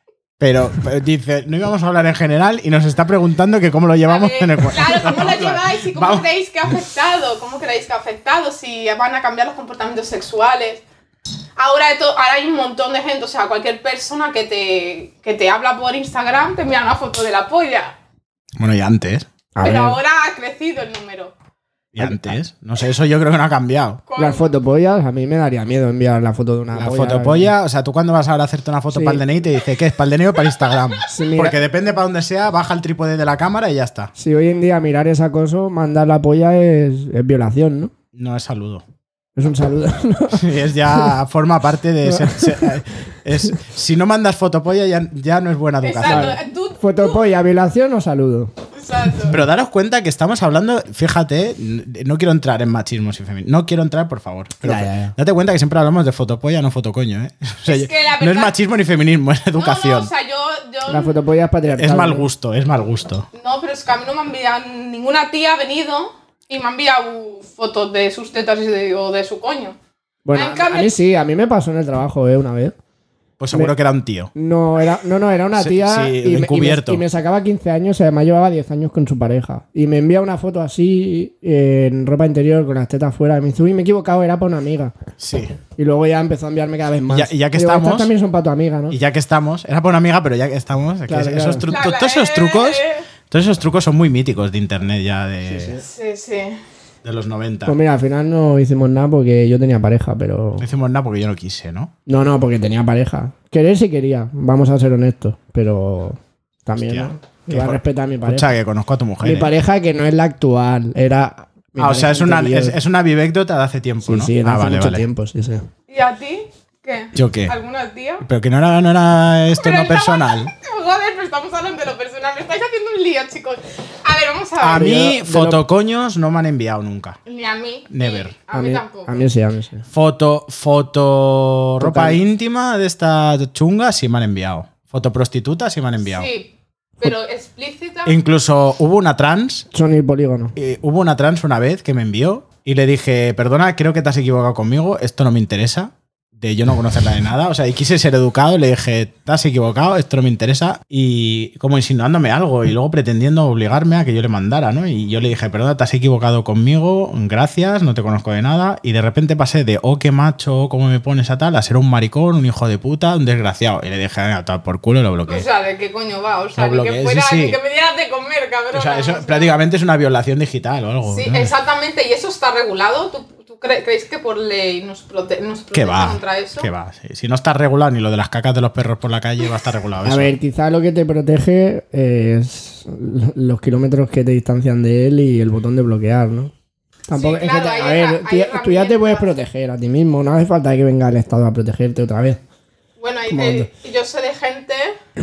Pero, pero dice, no íbamos a hablar en general y nos está preguntando que cómo lo llevamos A ver, en el cuerpo. Claro, ¿cómo lo lleváis y cómo Vamos. creéis que ha afectado? ¿Cómo creéis que ha afectado? Si van a cambiar los comportamientos sexuales. Ahora, esto- ahora hay un montón de gente, o sea, cualquier persona que te, que te habla por Instagram te envía una foto de la polla. Bueno, y antes. A Pero ver, ahora ha crecido el número. Y antes. No sé, eso yo creo que no ha cambiado. Con- las fotopollas, a mí me daría miedo enviar la foto de una La polla. eh. fotopolla, o sea, tú cuando vas ahora a hacerte una foto Sí. para el DNI te dice que es para el DNI o para Instagram. Sí, mira. Porque depende para donde sea, baja el trípode de la cámara y ya está. Si hoy en día mirar es acoso, mandar la polla es, es violación, ¿no? No es saludo. Es un saludo. ¿no? Sí, Es ya forma parte de. ser- ser- es, si no mandas fotopolla, ya, ya no es buena educación. Exacto, tú- tú- Fotopolla, violación o saludo. exacto. Pero daros cuenta que estamos hablando, fíjate, n- no quiero entrar en machismos y feminismo. No quiero entrar, por favor. Pero Ya, ya, ya. date cuenta que siempre hablamos de fotopolla, no fotocoño, ¿eh? O sea, Es yo- que la no es verdad- machismo ni feminismo, es No, no, educación. o sea, yo, yo- La fotopolla es patriarcal. es mal ¿no? gusto, es mal gusto. No, pero es que a mí no me han enviado. Ninguna tía ha venido y me ha enviado fotos de sus tetas y de, o de su coño. Bueno, En a- cambio- a mí sí, a mí me pasó en el trabajo, ¿eh? Una vez. Pues seguro que era un tío. No, era, no, no, era una Sí, tía sí, y, me- y me, encubierto. y me sacaba 15 años y además llevaba 10 años con su pareja. Y me envía una foto así eh, en ropa interior con las tetas fuera. Y me dice, uy, me he equivocado, era para una amiga. Sí. Y luego ya empezó a enviarme cada vez más. Ya- y ya que Digo, estamos- Estas también son para tu amiga, ¿no? Y ya que estamos, era para una amiga, pero ya que estamos, que Claro, esos claro. tru- La, la, todos esos eh. trucos, todos esos trucos son muy míticos de internet ya de, Sí, sí. de los 90. Pues mira, al final no hicimos nada porque yo tenía pareja, pero... No hicimos nada porque yo no quise, ¿no? No, no, porque tenía pareja. Querer sí quería, vamos a ser honestos, pero también Hostia, ¿no? qué iba a fuerte. respetar a mi pareja. Escucha, que conozco a tu mujer. Mi ¿eh? pareja que no es la actual, era... mi Ah, o sea, pareja es una, anterior. es, es una vivécdota de hace tiempo, Sí, ¿no? sí, era ah, hace vale, mucho vale. tiempo, sí, sí. ¿Y a ti? ¿Qué? ¿Yo qué? ¿Alguna tía? Pero que no era, no era esto Pero no estamos- personal. Joder, pero estamos hablando de lo personal. Me estáis haciendo un lío, chicos. A ver, vamos a A ver. mí, de lo- fotocoños no me han enviado nunca. Ni a mí. Never. ni A, mí, tampoco. a mí sí, a mí sí. Foto, foto, ropa Total. íntima de esta chunga sí me han enviado. Foto prostituta sí me han enviado. Sí. Pero explícita. Incluso hubo una trans, Sony Polígono. eh, hubo una trans una vez que me envió y le dije, perdona, creo que te has equivocado conmigo, esto no me interesa, de yo no conocerla de nada, o sea, y quise ser educado, y le dije, te has equivocado, esto no me interesa, y como insinuándome algo y luego pretendiendo obligarme a que yo le mandara, ¿no? Y yo le dije, perdona, te has equivocado conmigo, gracias, no te conozco de nada, y de repente pasé de, oh, qué macho, cómo me pones a tal, a ser un maricón, un hijo de puta, un desgraciado, y le dije, "Venga, tal por culo y lo bloqueé. O sea, ¿de qué coño va? O sea, Lo ni que bloqueé, fuera, sí, sí. ni que me dieras de comer, cabrón. O sea, eso O sea, prácticamente es una violación digital o algo. Sí, ¿no? exactamente. ¿Y eso está regulado? ¿Tú, tú cre- crees que por ley nos, prote nos ¿Qué protege va? contra eso? ¿Qué va? Si, si no está regulado ni lo de las cacas de los perros por la calle, va a estar regulado. A eso. ver, quizá lo que te protege es lo- los kilómetros que te distancian de él y el botón de bloquear, ¿no? Tampoco Sí, es claro, que te- a hay ver, otra- tú hay ya- otra tú ya te herramienta. puedes proteger a ti mismo, no hace falta que venga el Estado a protegerte otra vez. Bueno, hay- ¿Cómo eh, yo sé de gente